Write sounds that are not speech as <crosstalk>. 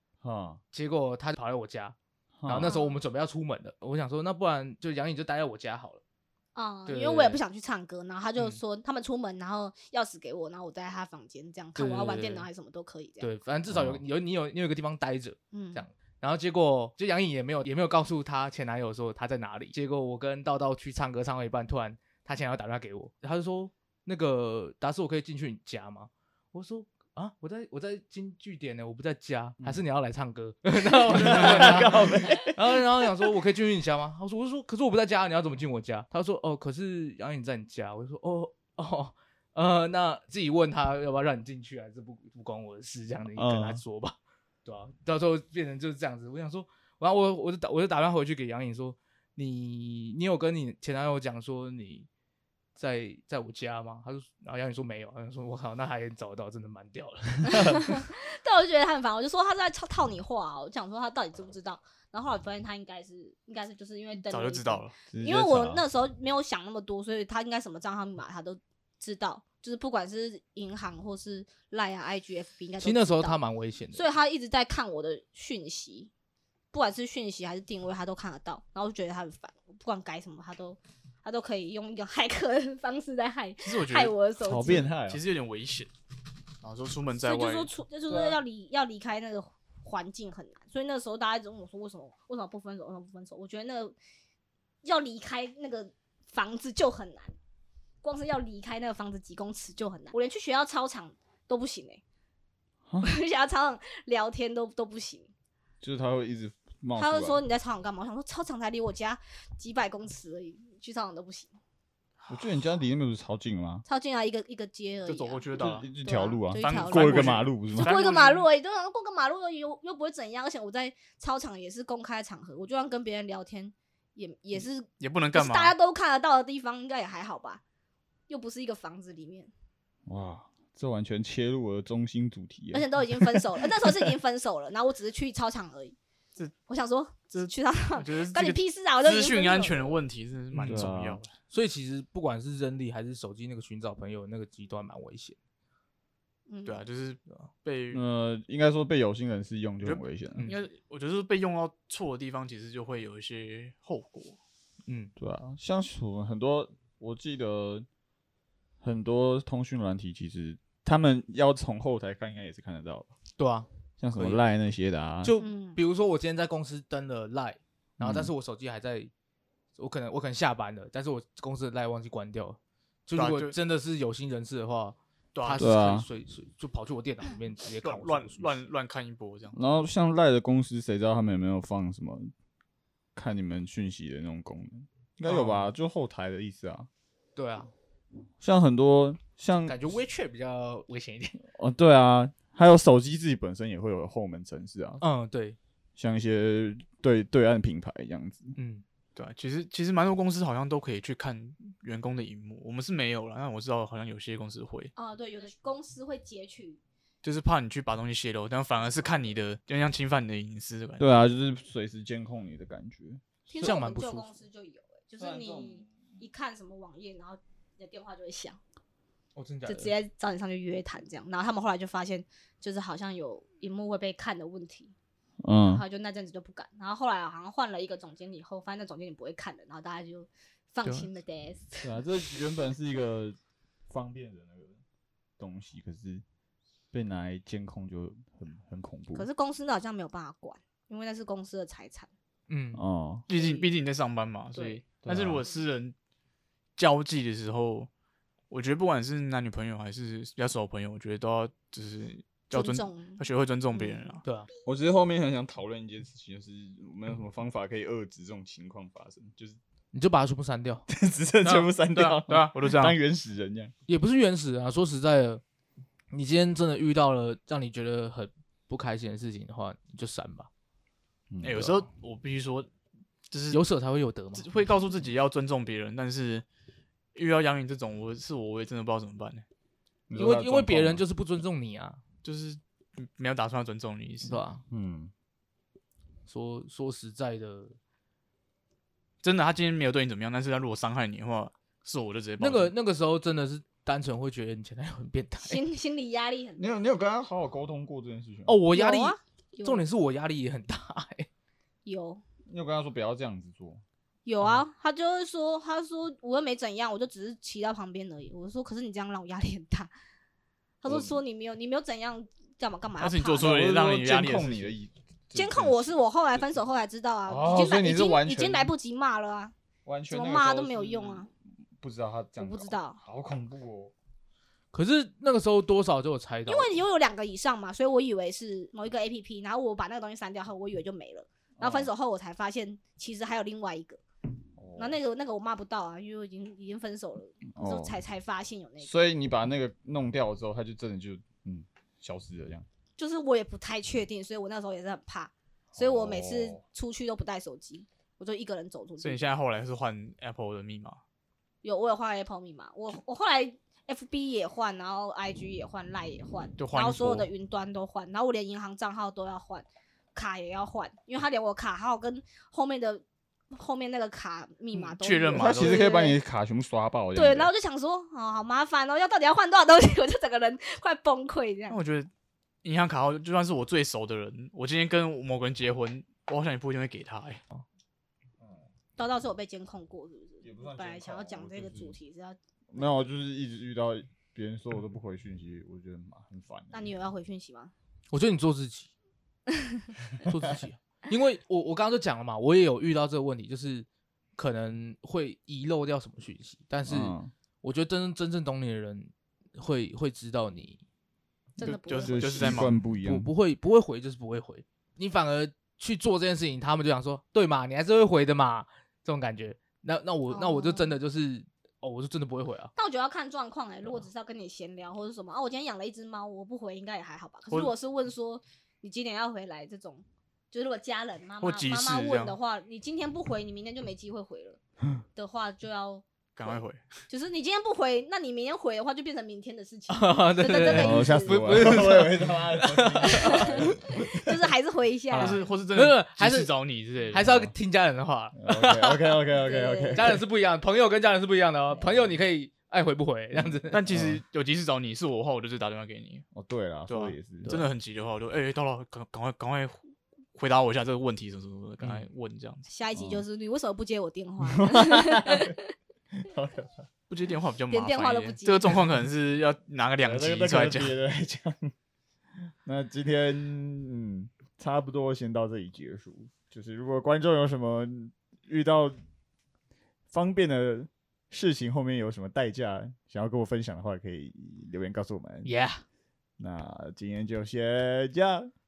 啊，结果她跑来我家，然然后那时候我嗯们准备要出门了，我想说那不然就杨颖就待在我家好了，啊、对因对为我也对不想去唱歌，然后他就嗯说他们出门，然后钥匙给我，然后我在他房间这样看，对我要对玩对电脑对还是什么都可以这样。对，反正至少有哦有你有你有一个地方待着，嗯，这样然后结果就杨颖也没有也没有告诉她前男友说她在哪里。结果我跟道道去唱歌唱到一半，突然她前男友打电话给我，他就说那个达斯，我可以进去你家吗？我说。啊！我在我在京剧点呢，我不在家，还是你要来唱歌？ <laughs> 然后我 <laughs> 就打给他然后然后想说我可以进去你家吗？他说我就说可是我不在家，你要怎么进我家？他说哦，可是杨颖在你家。我就说哦哦呃，那自己问他要不要让你进去，还是不不关我的事这样的，你跟他嗯说吧。对啊，到时候变成就是这样子。我想说，然后我我就打我就打算回去给杨颖说，你你有跟你前男友讲说你在在我家吗？他就然后杨颖说没有，他就说我靠，那还找得到，真的蛮屌 <laughs> 的。但我就觉得他很烦，我就说他是在套套你话、啊，我想说他到底知不知道。然后后来发现他应该是应该是就是因为登早录就一堆知道了，因为我那时候没有想那么多，所以他应该什么账号密码他都知道，就是不管是银行或是 Line 啊、IGFB，应该都其实那时候知道他，蛮危险的，所以他一直在看我的讯息，不管是讯息还是定位，他都看得到，然后我就觉得他很烦，我不管改什么，他都他都可以用一个 <laughs> 骇客的方式在害其实我觉害得我的手好机变，态哦，其实有点危险。然后哦说出门所在以就外，说出，就是对说啊要离要离开那个环境很难，所以那时候大家一直问我说为什么为什么不分手，为什么不分手？我觉得那个要离开那个房子就很难，光是要离开那个房子几公尺就很难，我连去学校操场都不行哎、我 <laughs> 去学校操场聊天都都不行，就是他会一直冒出来。他就说你在操场干嘛？我想说操场才离我家几百公尺而已，去操场都不行，我觉得你家离那边不是超近吗？超近啊一个一个街而已、啊，就走过去就到就了。一一条路啊对，啊翻就一条路过一个去马路不是就吗？过一个翻过去马路而已，对啊，过个马路而已又又不会怎样，而且我在操场也是公开场合，我就算跟别人聊天，也也是也不能就嗯干是嘛。大家都看得到的地方，应该也还好吧，又不是一个房子里面，哇，这完全切入我的中心主题耶。而且都已经分手了，呃那时候是已经分手了，然后我只是去操场而已，这我想说这去他那我觉得是关你这个屁事啊！我都已资经分讯手安全了的问题真的是蛮嗯对重啊要的。所以其实不管是人力还是手机那个寻找朋友那个极端蛮危险。嗯对啊，就是被呃，应该说被有心人士用就很危险了，嗯应该我觉得是被用到错的地方，其实就会有一些后果。嗯，对啊，像我们很多，我记得很多通讯软体，其实他们要从后台看，应该也是看得到的，对啊，像什可么以赖那些的啊，就嗯比如说我今天在公司登了 Line，然后但嗯是我手机还在，我可能我可能下班了，但是我公司的 Line 忘记关掉了。就对啊如果就真的是有心人士的话，对啊他是对可啊以随随就跑去我电脑里面直接看乱我乱什么乱讯息乱看一波这样。然后像赖的公司，谁知道他们有没有放什么看你们讯息的那种功能？应该有哦吧，就后台的意思啊。对啊，像很多嗯像感觉 WeChat 比较危险一点。哦，对啊，还有手机自己本身也会有后门城市啊，嗯，对，像一些对对岸品牌这样子。嗯，对啊，其实其实蛮多公司好像都可以去看员工的荧幕，我们是没有了，但我知道好像有些公司会，啊，对，有的公司会截取，就是怕你去把东西泄露，但反而是看你的，就像侵犯你的隐私的感觉。对啊，就是随时监控你的感觉。听这说样我蛮们不旧舒公服司就有、欸，就对啊是这种你一看什么网页，然后你的电话就会响，哦，真的就直接找你上去约谈这样。然后他们后来就发现，就是好像有荧幕会被看的问题，然嗯，后就那阵子就不敢。然后后来好像换了一个总监以后，发现那总监你不会看的，然后大家就放对啊心了 d 对啊，这原本是一个方便的那个东西，可是被拿来监控就很很恐怖。可是公司的好像没有办法管，因为那是公司的财产。嗯，哦，毕竟毕竟你在上班嘛，所以对。啊但是如果私人交际的时候，我觉得不管是男女朋友还是比较熟的朋友，我觉得都要就是要尊尊重嗯要学会尊重别人啊。对啊，我其实后面很想讨论一件事情，就是我们有什么方法可以遏制这种情况发生，就是 <laughs> 你就把它全部删掉，只剩 <laughs> 全部删对掉啊，，对啊，我都这当样。原始人这样。也不是原始啊。说实在的，你今天真的遇到了让你觉得很不开心的事情的话，你就删吧，嗯哎，啊有时候我必须说，就是有舍才会有得嘛。自会告诉自己要尊重别人，但是遇到杨颖这种，我是我，我也真的不知道怎么办呢、你因说他的为因为状况别人吗就是不尊重你啊，就是没有打算要尊重你意是思，吧？嗯，说说实在的，真的，他今天没有对你怎么样，但是他如果伤害你的话，是我就直接报那警个那个时候真的是单纯会觉得你前男友很变态。心心理压力很你有你有跟他好好沟通过这件事情吗哦，，我压力有，啊有重点是我压力也很大欸有你有跟他说不要这样子做，有啊，他就是说，他说我又没怎样，我就只是骑到旁边而已。我说，可是你这样让我压力很大。他说，说你没有，你没有怎样，干嘛干嘛要但怕？是你做出了让你压监力的事控情你的意监控我是我后来分手后才知道啊，哦已经所来以你已是经完已全经来不及骂了啊。完全怎么那个时骂候都没有是用啊，不知道他这样搞，我不知道好恐怖哦。可是那个时候多少就有猜到，因为你又有两个以上嘛，所以我以为是某一个 A P P，然后我把那个东西删掉后，我以为就没了。然后分手后，我才发现其实还有另外一个。哦，然后那个那个我骂不到啊，因为我已经已经分手了，之后哦才才发现有那个。所以你把那个弄掉之后，他就真的就嗯消失了这样。就是我也不太确定，所以我那时候也是很怕，所以我每次哦出去都不带手机，我就一个人走出所以你去。现在后来是换 Apple 的密码，有我有换 Apple 密码，我我后来 FB 也换，然后 IG 也换，Line 也换就，换一然后所有波的云端都换，然后我连银行账号都要换，卡也要换，因为他连我卡号跟后面的后面那个卡密码嗯都确认有码他都其实可以把你的卡全部刷爆这样对，子。然后我就想说，哦，好麻烦哦，要到底要换多少东西，我 <laughs> 就整个人快崩溃这样那。我觉得银行卡号就算是我最熟的人，我今天跟某个人结婚，我好像也不一定会给他、欸。到到是有被监控过，是不是？也不我算本来监想控要啊讲我这就个是主题是要，没有，就是一直遇到别人说我都不回讯息，我觉得蛮很烦。那你有要回讯息吗？我觉得你做 <laughs> 自己，做自己啊、因为我我刚刚就讲了嘛，我也有遇到这个问题，就是可能会遗漏掉什么讯息，但是嗯我觉得真真正懂你的人会会知道你真的不就会是回就是在习忙惯不一不样，不 <laughs> 会不会回就是不会回，你反而去做这件事情，他们就想说，对嘛，你还是会回的嘛，这种感觉。那那我、那我就真的就是哦，我就真的不会回啊。但我觉得要看状况哎，如啊果只是要跟你闲聊或者什么啊，我今天养了一只猫，我不回应该也还好吧。可是或如果是问说你几点要回来这种，就是如果家人妈妈或急妈事妈这问样的话，你今天不回，你明天就没机会回了的话，就要赶快回。就是你今天不回，那你明天回的话，就变成明天的 <laughs> 事情。 <laughs> 对真的真的哦，意吓思死我不是了！不是我以为他妈 <laughs> 的就是还是回一下或啦。是或是真没有没有的还及时是找你之类的，还是要听家人的话。哦 OK OK OK 对 OK 家人是不一样的，朋友跟家人是不一样的哦。朋友你可以爱回不回这样子，但其实有及时找你是我的话，我就是打电话给你。哦，对了，对啊说的也是真的很急的话，我就哎、到了，赶赶快赶快回答我一下这个问题什么什么什么的，嗯赶快问这样子。下一集就是你为什么不接我电话？好可怕不接电话比较麻烦一点，连电话都不接这个状况可能是要拿个两集这个出来讲这。个可能别的来讲。那今天嗯，差不多先到这里结束。就是如果观众有什么遇到方便的事情，后面有什么代价想要跟我分享的话，可以留言告诉我们。 Yeah，那今天就先这样，